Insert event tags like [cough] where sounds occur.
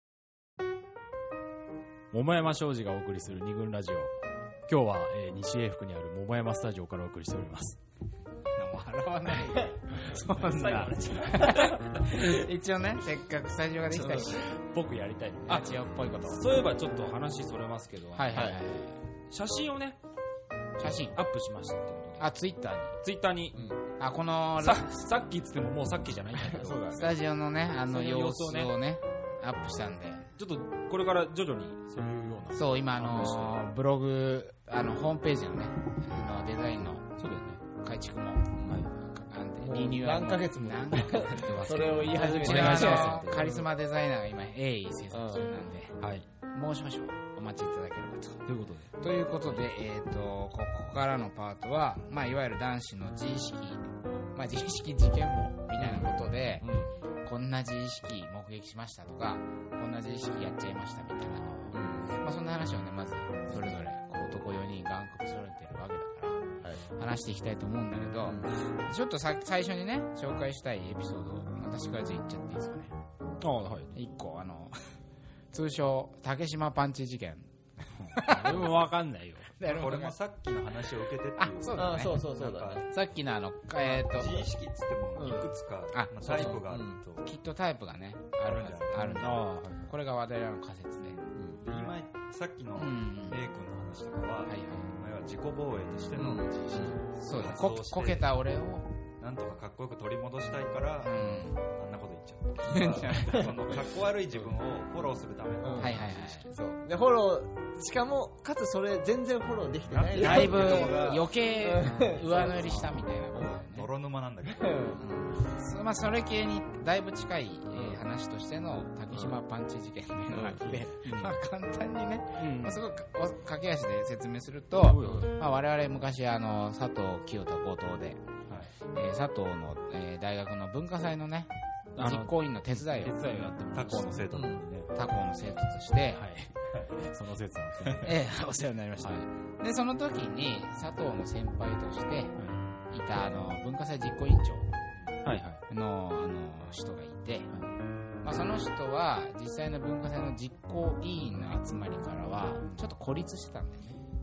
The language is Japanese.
桃山商事がお送りする二軍ラジオ今日は、えー西英福にある桃山スタジオからお送りしております笑わないよそんな一応ねせっかくスタジオができたし僕やりたいのラジオっぽいことそういえばちょっと話それますけど、はいはいはい写真をね写真アップしましたってこあツイッターにとツイッターに、あこのささっきっつってももうさっきじゃないんだ [laughs] けどスタジオのねあのスタジオ様の様子子をねをねアップしたんでちょっとこれから徐々にそういうようなそそう今あのブログあのホームページのねあのデザインのうだよね改築もはいあんもでうリニューアル何ヶ月も何ヶ月もやってますそれを言い始うめちてお願いしまのすあのカリスマデザイナーが今鋭意制作中なんではいもう少々お待ちいただければとということでということで、えー、とここからのパートは、まあ、いわゆる男子の自意識、まあ、自意識事件もみたいなことで、こんな自意識目撃しましたとかこんな自意識やっちゃいましたみたいな、まあ、そんな話をねまずそれぞれこう男4人が暗黒揃えてるわけだから、話していきたいと思うんだけど、ちょっとさ最初にね紹介したいエピソードを私からじゃあ言っちゃっていいですかねああはい一個あの [laughs] 通称竹島パンチ事件誰もわかんないよこれもさっきの話を受けてっていうあ、そうだあね。そうそうそうなだんかねさっきのあの、えっ、自と、意識っつってもいくつか、んあまあ、そうタそうイプがあると、きっとタイプがね、あるんじゃ [laughs] あるんだ。あこれが我々の仮説で。で今さっきのうん。A 君の話とかは、はいはい。前は自己防衛としての自意識そうだね。発こ動してこけた俺を、なんとかかっこよく取り戻したいから、うん。あんなこと言っちゃったそのかっこ悪い自分をフォローするためのうんはいはいはい。そうでフォローしかもかつそれ全然フォローできてないだいぶうん余計上塗りしたみたいなことだよね。泥沼なんだけどうんまあ、それ系にだいぶ近い、えー話としての竹島パンチ事件というのがあって、まあ簡単にね、あうんまあ、すごくお駆け足で説明すると、どうよまあ、我々昔あの佐藤清田高等で、えー佐藤の、えー大学の文化祭のねあ実の行委員の手伝い手を伝いをやってもら他って校の生徒なのにね、他校の生徒として、はいその説なんですねえーお世話になりました、でその時に佐藤の先輩としていたあの文化祭実行委員はいはい長のあの人がいて、まあ、その人は実際の文化祭の実行委員の集まりからはちょっと孤立してたんだよね